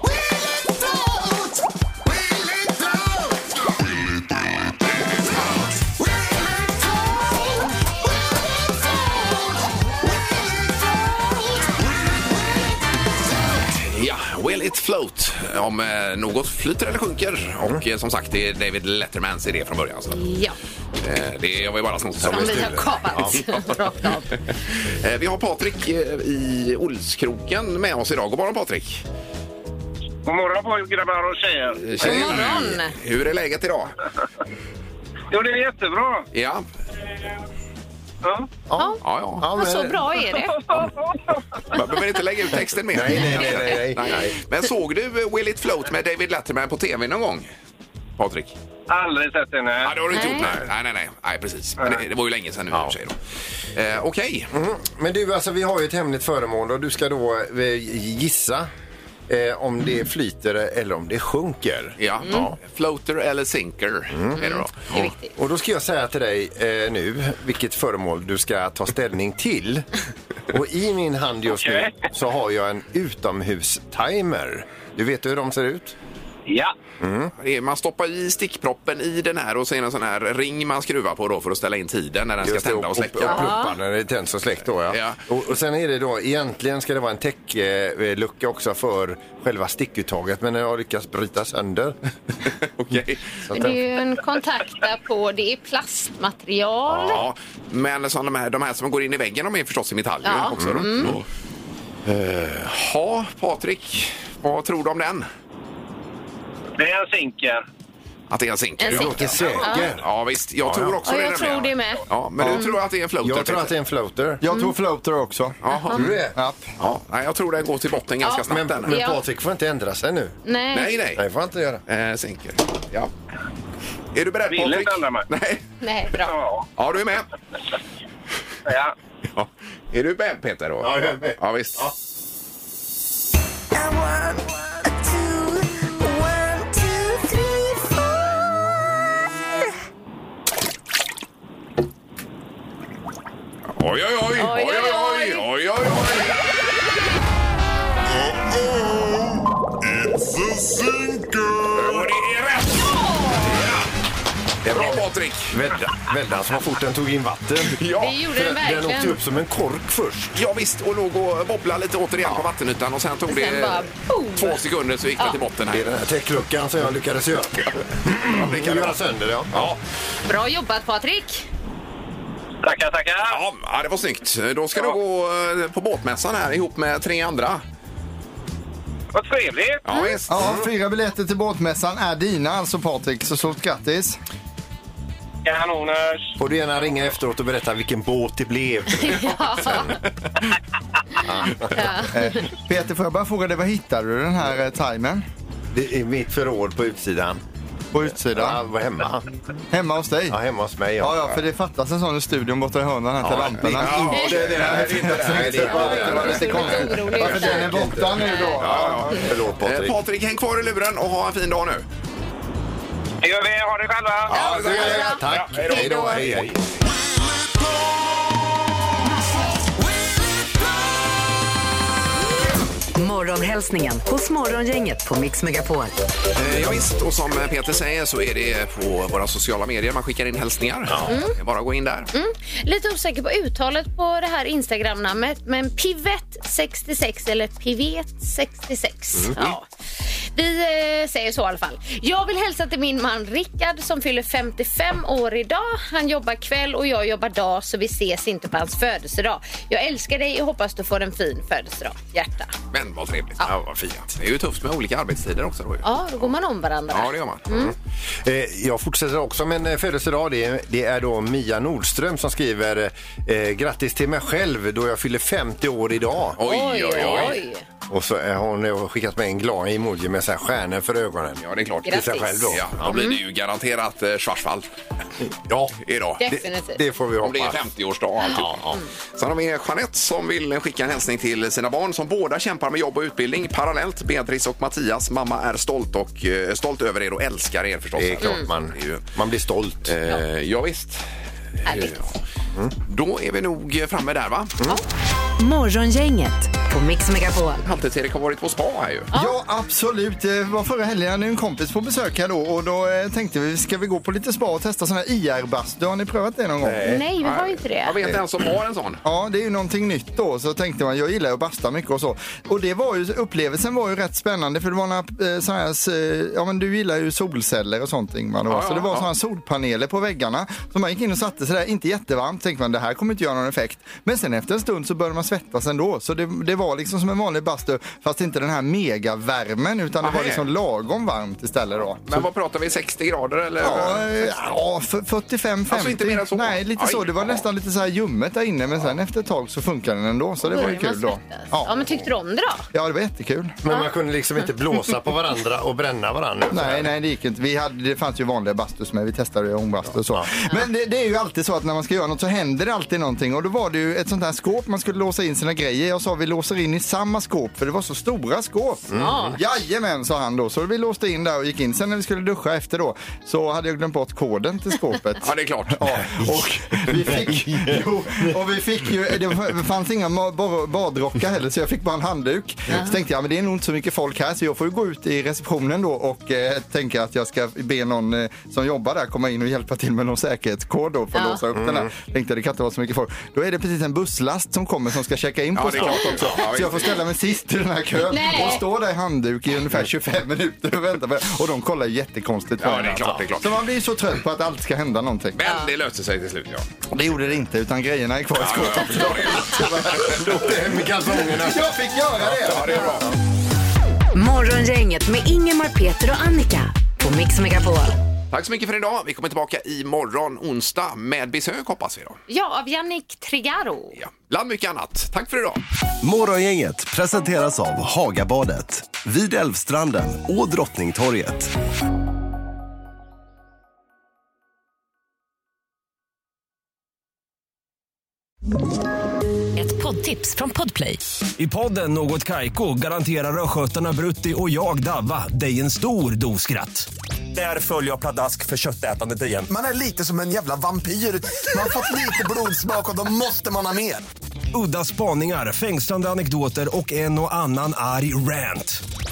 Ja, Will It Float om eh, något flyter eller sjunker. Och Mm. eh, som sagt, det är David Lettermans idé från början. Så. Ja, Eh, det var ju bara snott som som vi har kapat. Rakt av. Eh, Vi har Patrik eh, i Olskroken med oss idag. God morgon Patrik! God morgon på er, grabbar och tjejer. God morgon. Hur är läget idag? Jo, det är jättebra. Ja, Ja. Ja, ja, ja. Ja, men så men- bra är det. Man behöver inte lägga ut texten mer. Nej, nej, nej, nej, nej. Men såg du eh, Will It Float med David Letterman på tv någon gång? Patrik? Aldrig sett det, nej. Ja, det har du inte Nej. gjort. Nej, nej, nej. nej. nej precis. Men det, det var ju länge sedan nu i och för sig. då. Eh, Okej. Mm. Men du, alltså, vi har ju ett hemligt föremål och du ska då eh, gissa eh, om det flyter eller om det sjunker. Ja. ja. Floater eller sinker är det då. Det är viktigt. Och då ska jag säga till dig eh, nu vilket föremål du ska ta ställning till. Och i min hand just nu så har jag en utomhustimer. Du vet hur de ser ut? Ja. Det är- Man stoppar i stickproppen i den här och så är det en sån här ring man skruvar på då för att ställa in tiden när den ska Just det, tända och Och, och släcka. pluppar när det tänds och släckt då, ja. Ja. Och, och sen är det då, egentligen ska det vara en täcklucka också för själva stickuttaget, men jag har lyckats bryta sönder. Okej. Så att Det är ju en kontakt där på, det är plastmaterial. Ja, men så de, här, de här som går in i väggen de är förstås i metall ju Ja. Mm. också. då. Ja. Eh, Ja, Patrik, vad tror du om den? Det är en sinker. Att det är en sinker? En ja. sinker. Vilken säker! Ja, visst. Jag tror också Ja, det. jag tror nämligen. det med. Ja, men du tror att det är en floater? Jag tror Peter? att det är en floater. Mm. Jag tror floater också. Jaha. Du är. Ja. Ja, nej, jag tror den går till botten ganska Ja. snabbt. Men, den. men Ja. Patrik får inte ändra sig nu. Nej, Nej. Nej. nej. Nej, får han inte göra. Eh, sinker. Ja. Är du beredd Vill Patrik? inte ändra mig. Nej. bra. Ja. Ja, du är med. ja. Ja. Är du med Peter? Då? Ja, jag är med. Ja, visst. Oj, oj, oj! Oj, oj, oj! oj, oj, oj. Och det är rätt! Det är bra Patrik! Välda- Väldans vad fort den tog in vatten. Ja. Det gjorde den Den åkte verkligen. upp som en kork först. Ja, visst, och låg och bobblade lite återigen på vattenytan och sen tog Sen det bara, boom. två sekunder så gick det till botten Det här. är den här täckluckan som jag lyckades göra. det Jag kan det göra vara. sönder ja. Ja. Bra jobbat Patrik. Tackar, tackar. Ja, ja, det var snyggt. Då ska du gå eh, på båtmässan här ihop med tre andra. Vad trevligt. Ja, visst. Mm. Ja, fyra biljetter till båtmässan är dina alltså Patrik, så stort grattis. Kanoners. Får du gärna ringa efteråt och berätta vilken båt det blev. Ja. Eh, Peter, får jag bara fråga dig, var hittade du den här eh, timern? Det är mitt förråd på utsidan. På Ja, utsidan? var hemma. Hemma hos dig? Ja, hemma hos mig. Ja, ja, för det fattas en sån i studion borta i hörnan här till lamporna. Mm. Ja, det är det. Nej, det är inte det. Nej, det är inte det. Det var lite konstigt. Orolig Varför ut. den är borta nu då? Ja, ja. Förlåt Eh, Patrik. Patrik, häng kvar i luren och ha en fin dag nu. Det gör vi. Ha det själva. Ja, Ja, ja, Tack. Hej då. Hej, Will hej. it Morgonhälsningen hos Morgongänget på Mix Megapol. Eh, Ja, visst, och som Peter säger så är det på våra sociala medier man skickar in hälsningar. Mm. Det är bara att gå in där. Lite osäker på uttalet på det här Instagram-namnet, men Pivett66 eller Pivett66. Mm. Ja. Vi eh, säger så i alla fall. Jag vill hälsa till min man Rickard som fyller 55 år idag. Han jobbar kväll och jag jobbar dag så vi ses inte på hans födelsedag. Jag älskar dig och hoppas du får en fin födelsedag. Hjärta. Men vad trevligt. Ja. vad fint. Det är ju tufft med olika arbetstider också. Då. ju. Ja, då går man om varandra. Ja, det gör man. Eh, Jag fortsätter också med en eh, födelsedag. Det är, det är då Mia Nordström som skriver eh, grattis till mig själv då jag fyller 50 år idag. Oj, oj, oj. Och så eh, har hon skickat med en glad emoji med så här stjärnor för ögonen. Ja, det är klart. Till sig Grattis. själv då. Ja, då blir det ju garanterat eh, Schwarzwald Ja, idag. Definitivt. det får vi Om det är hoppas. 50-årsdag och alltihop. Sen har vi Jeanette som vill skicka en hälsning till sina barn som båda kämpar med jobb och utbildning parallellt. Beatrice och Mattias. Mamma är stolt, och, eh, stolt över er och älskar er förstås. Det är klart man, Det är ju- man blir stolt. Eh, ja, visst. Härligt. Mm. Då är vi nog framme där, va? Mm. Morgongänget på Mix Megapol. Halvtids-Erik har varit på spa här ju. Ja, absolut. Det var förra helgen hade en kompis på besök här då och då eh, tänkte vi, ska vi gå på lite spa och testa sån här IR-bastu? Har ni prövat det någon gång? Nej, vi har ju inte Jag det. vet en som har en sån. Ja, det är ju någonting nytt då. Så tänkte man, jag gillar ju att basta mycket och så. Och det var ju, upplevelsen var ju rätt spännande för det var några eh, såna här, eh, ja men du gillar ju solceller och sånt Ingmar. Ja, Ja, så det var ja, såna här solpaneler på väggarna. Så man gick in och satte sig där, inte jättevarmt, tänkte man det här kommer inte göra någon effekt. Men sen efter en stund så började man svettas ändå. Så det, det var liksom som en vanlig bastu, fast inte den här megavärmen utan det Aha. var liksom lagom varmt istället då. Men vad pratar vi, 60 grader eller? Ja, eh, ja 45-50. Alltså, inte mer än så? Nej, lite Aj, så. Det var ja. nästan lite så här ljummet där inne, men sen efter ett tag så funkade den ändå. Så det var ju Börjar man kul då. svettas? Ja, Ja. men tyckte du om det då? ja, det var jättekul. Men man kunde liksom inte blåsa på varandra och bränna varandra. Nej, nej, det gick inte. Vi hade, det fanns ju vanliga bastus med. Vi testade ju ångbastu och så. Men det, det är ju alltid så att när man ska göra något så händer det alltid någonting. Och då var det ju ett sånt här skåp man skulle låsa in sina grejer. Jag sa vi låser in i samma skåp för det var så stora skåp. Mm. Ja. Jajamän, sa han då. Så vi låste in där och gick in. Sen när vi skulle duscha efter då så hade jag glömt bort koden till skåpet. Ja, det är klart. Ja, och vi fick, jo, och vi fick ju, det fanns inga ma- bar- badrockar heller så jag fick bara en handduk. Så tänkte jag, men det är nog inte så mycket folk här så jag får ju gå ut i receptionen då och eh, tänka att jag ska be någon eh, som jobbar där komma in och hjälpa till med någon säkerhetskod då för att Ja. låsa upp Mm. den här. Tänkte det kan inte vara så mycket folk. Då är det precis en busslast som kommer som ska checka in Ja, på det är klart. stan också. Ja, visst. Så jag får ställa mig sist i den här kön Nej. och stå där i handduk i ungefär 25 minuter och vänta på Och de kollar jättekonstigt på Ja, en det är klart, det är klart. Så man blir ju så trött på att allt ska hända någonting. Men det löser sig till slut, ja. Det gjorde det inte, utan grejerna är kvar i skåpet. Med kalsongerna. Jag fick göra det! det är bra. Morgongänget med Ingemar, Peter och Annika på Mix Megapol. Tack så mycket för idag. Vi kommer tillbaka imorgon onsdag med besök hoppas vi då. Ja, av Yannick Trigaro. Ja. Bland mycket annat. Tack för idag. Morgongänget presenteras av Hagabadet, vid Älvstranden och Drottningtorget. Ett poddtips från Podplay. I podden Något Kaiko garanterar östgötarna Brutti och jag, Davva, dig en stor dos skratt. Där följer jag pladask för köttätandet igen. Man är lite som en jävla vampyr. Man har fått lite blodsmak och då måste man ha mer. Udda spaningar, fängslande anekdoter och en och annan arg rant.